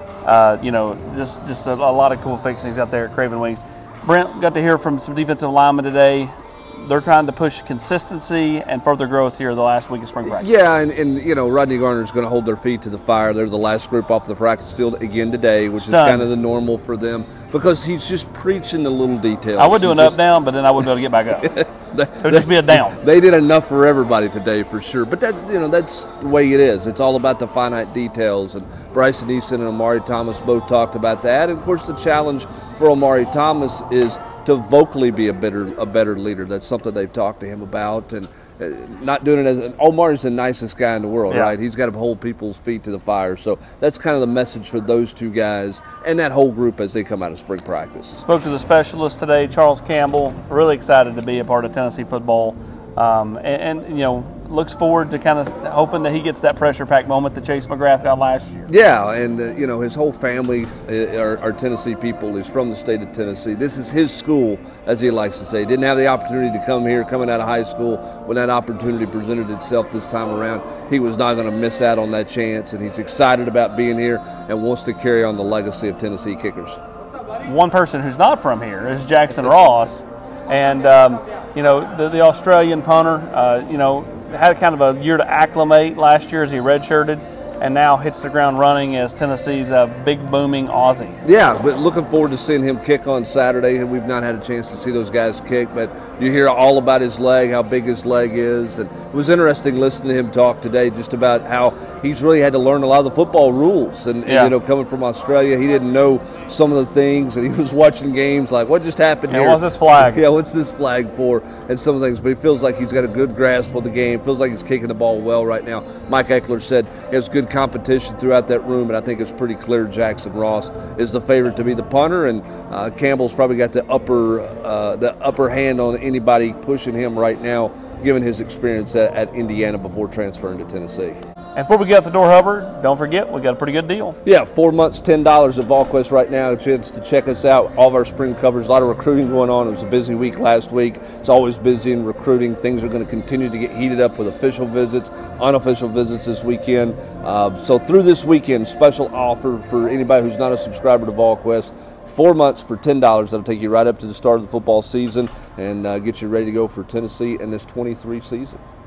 uh, you know, just, just a, a lot of cool fixings out there at Craven Wings. Brent, got to hear from some defensive linemen today. They're trying to push consistency and further growth here the last week of spring practice. Yeah, and, and you know Rodney Garner is going to hold their feet to the fire. They're the last group off the practice field again today, which Stunned. is kind of the normal for them because he's just preaching the little details. I would do an just- up down, but then I wouldn't be able to get back up. They, It would just be a down. They did enough for everybody today for sure. But that's you know that's the way it is. It's all about the finite details. And Bryson Eason and Omari Thomas both talked about that. And of course, the challenge for Omari Thomas is to vocally be a better a better leader. That's something they've talked to him about. And uh, not doing it as Omar's the nicest guy in the world, Yeah. right? He's got to hold people's feet to the fire. So that's kind of the message for those two guys and that whole group as they come out of spring practice. Spoke to the specialist today, Charles Campbell. Really excited to be a part of Tennessee football, um, and, and you know looks forward to kind of hoping that he gets that pressure pack moment that Chase McGrath got last year. Yeah, and uh, you know his whole family are, are Tennessee people. He's from the state of Tennessee. This is his school, as he likes to say. Didn't have the opportunity to come here coming out of high school. When that opportunity presented itself this time around, he was not going to miss out on that chance, and he's excited about being here and wants to carry on the legacy of Tennessee kickers. One person who's not from here is Jackson Ross, and um, you know the, the Australian punter. Uh, you know had kind of a year to acclimate last year as he redshirted, and now hits the ground running as Tennessee's uh, big booming Aussie. Yeah, but looking forward to seeing him kick on Saturday. We've not had a chance to see those guys kick, but you hear all about his leg, how big his leg is, and it was interesting listening to him talk today just about how he's really had to learn a lot of the football rules. And, and, Yeah. you know, coming from Australia, he didn't know some of the things, and he was watching games like, "What just happened Yeah, here? what's this flag?" Yeah, what's this flag for?" And some of the things, but he feels like he's got a good grasp of the game. Feels like he's kicking the ball well right now. Mike Ekeler said there's good competition throughout that room, and I think it's pretty clear Jackson Ross is the favorite to be the punter, and uh, Campbell's probably got the upper uh, the upper hand on anybody pushing him right now, given his experience at, at Indiana before transferring to Tennessee. And before we get out the door, Hubbard, don't forget we got a pretty good deal. Yeah, four months, ten dollars at VolQuest right now. A chance to check us out. All of our spring covers. A lot of recruiting going on. It was a busy week last week. It's always busy in recruiting. Things are going to continue to get heated up with official visits, unofficial visits this weekend. Uh, so through this weekend, special offer for anybody who's not a subscriber to VolQuest. Four months for ten dollars. That'll take you right up to the start of the football season and uh, get you ready to go for Tennessee in this 23 season.